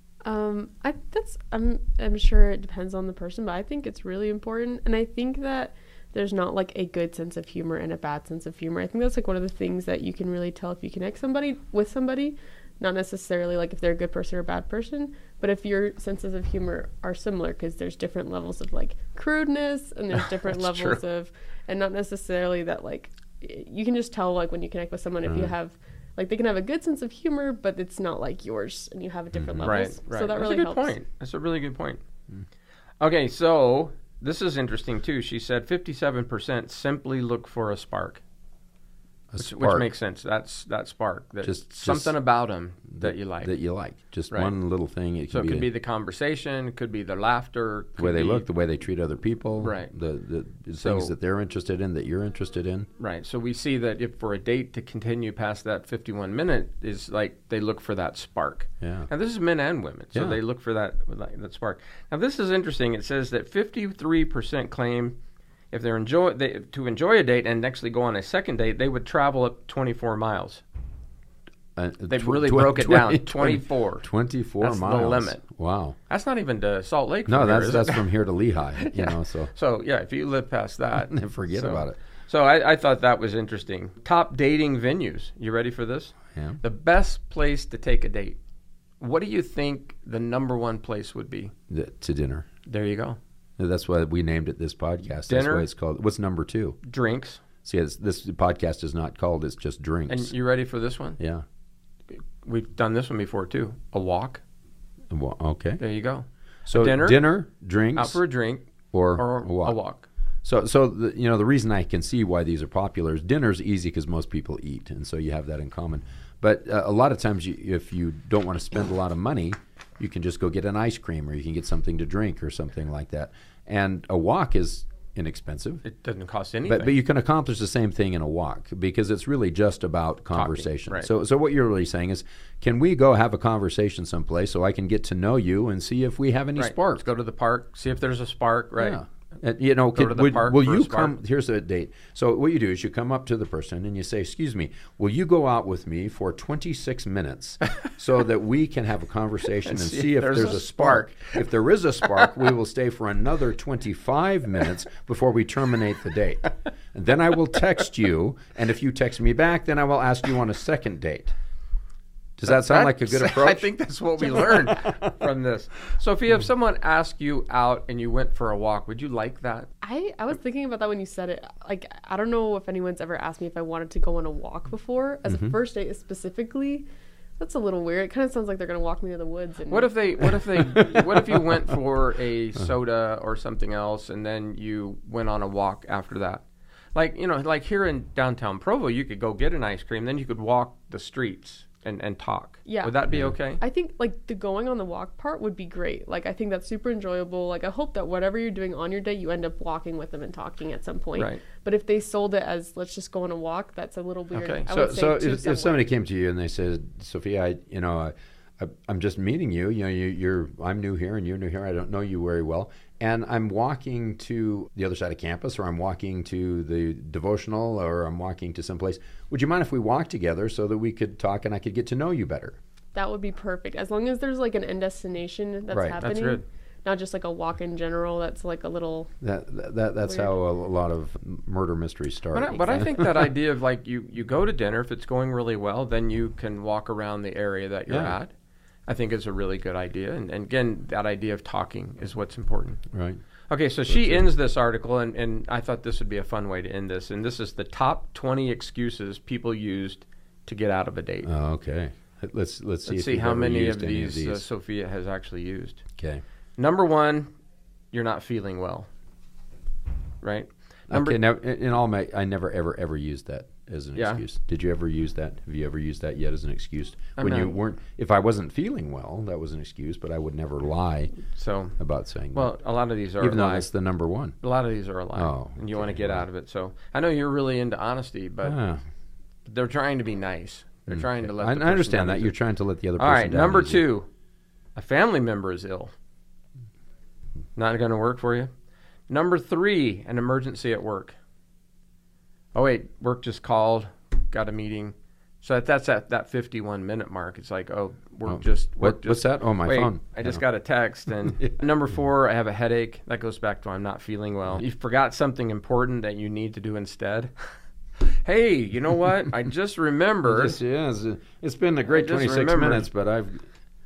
Um, I that's I'm I'm sure it depends on the person, but I think it's really important, and I think that there's not like a good sense of humor and a bad sense of humor. I think that's like one of the things that you can really tell if you connect somebody with somebody, not necessarily like if they're a good person or a bad person, but if your senses of humor are similar, because there's different levels of like crudeness and there's different That's levels of, and not necessarily that like y- you can just tell like when you connect with someone if you have like they can have a good sense of humor, but it's not like yours, and you have a different Mhm. Right, levels. right. So that That's really a good helps. point. That's a really good point. Hmm. Okay, so this is interesting too. She said 57% simply look for a spark, A which, spark which makes sense. That's that spark. That Just- something just about them that you like. that you like. Just Right. one little thing. It so it could could be be the conversation, could be the laughter, the way could they be- look, the way they treat other people, Right. The the So- things that they're interested in, that you're interested in. Right. So we see that if for a date to continue past that 51 minute is like they look for that spark. Yeah. And this is men and women, so Yeah. they look for that like, that spark. Now this is interesting. It says that 53% claim if they're enjoy they, to enjoy a date and actually go on a second date, they would travel up 24 miles. Uh, They tw- really tw- broke it down. 20 24. 24 That's the miles. limit. Wow. That's not even to Salt Lake. No, from here, that's is that's it? from here to Lehigh. You know, so So yeah, if you live past that, Then forget so- about it. So I, I thought that was interesting. Top dating venues. You ready for this? yeah. The best place to take a date. What do you think the number one place would be? Th- to dinner. There you go. That's why we named it this podcast. That's Dinner? why it's called. What's number two? Drinks. See, it's, this podcast is not called. It's just drinks. And you ready for this one? yeah. We've done this one before too. A walk. Well, okay. There you go. So dinner? dinner, drinks, Out for a drink or, or a walk. a walk. So, so the, you know the reason I can see why these are popular is dinner's easy because most people eat, and so you have that in common. But uh, a lot of times, you, if you don't want to spend a lot of money, you can just go get an ice cream, or you can get something to drink, or something like that. And a walk is inexpensive, It doesn't cost anything. but but you can accomplish the same thing in a walk because it's really just about conversation. right. So so what you're really saying is, can we go have a conversation someplace so I can get to know you and see if we have any Right. spark? Let's go to the park. See if there's a spark. Right. Yeah. And, you know, Go could- to the would- park will for a you spark. come? Here's a date. So what you do is you come up to the person and you say, "Excuse me, will you go out with me for 26 minutes so that we can have a conversation and, see, if there's, a spark? if there is a spark, we will stay for another 25 minutes before we terminate the date. And then I will text you, and if you text me back, then I will ask you on a second date. Does that sound like a good That's- approach? Hmm. I think that's what we learned from this. So if you have someone ask you out and you went for a walk, would you like that? I, I was thinking about that when you said it. Like, I don't know if anyone's ever asked me if I wanted to go on a walk before, as Mm-hmm. a first date specifically. That's a little weird. It kind of sounds like they're going to walk me to the woods. And What if they? What if they? what if you went for a soda or something else, and then you went on a walk after that? Like you know, like here in downtown Provo, you could go get an ice cream, then you could walk the streets and and talk. Yeah. would that be okay? I think like the going on the walk part would be great. Like I think that's super enjoyable. Like I hope that whatever you're doing on your day, you end up walking with them and talking at some point. Right. But if they sold it as let's just go on a walk, that's a little weird. Okay. I so, would say so to if, someone. if somebody came to you and they said, Sophia, I, you know, I, I, I'm just meeting you. You know, you, you're, I'm new here and you're new here. I don't know you very well. And I'm walking to the other side of campus, or I'm walking to the devotional, or I'm walking to someplace. Would you mind if we walked together so that we could talk and I could get to know you better? that would be perfect as long as there's like an end destination that's Right. That's happening. good. Not just like a walk in general. That's like a little That, that, that that's Weird. how a, lot of murder mysteries start. But I, but I think that idea of like you you go to dinner if it's going really well, then you can walk around the area that you're Yeah. at. I think is a really good idea, and, and again, that idea of talking is what's important. right. Okay, so she ends this article, and, and I thought this would be a fun way to end this. And this is the top 20 excuses people used to get out of a date. Oh, okay. Let's let's Let's see. if see you've how ever many of used any these, Uh, Sophia has actually used. okay. Number one, you're not feeling well, right? Number okay, now in in all my, I never ever ever used that as an Yeah. excuse. Did you ever use that? Have you ever used that yet as an excuse? I when you mean- weren't, if I wasn't feeling well, that was an excuse. But I would never lie so about saying well, a lot of these that, are even though lies. that's the number one. A lot of these are a lie, Oh, and you want to okay, get well. out of it. So I know you're really into honesty, but Ah, they're trying to be nice. They're trying to let. Hmm, I, the I person understand down that easy. you're trying to let the other All person right, down number easy. two, a family member is ill. Not going to work for you. Number three, an emergency at work. Oh wait, work just called, got a meeting. So that, that's at that 51 minute mark. It's like, oh, work Oh, just work What, just, what's that? Oh, my wait, phone. I just got a text. And number four, I have a headache. That goes back to I'm not feeling well. You forgot something important that you need to do instead. hey, you know what? I just remembered. Yes, yeah, it's, it's been a great just 26 remembered. minutes, but I've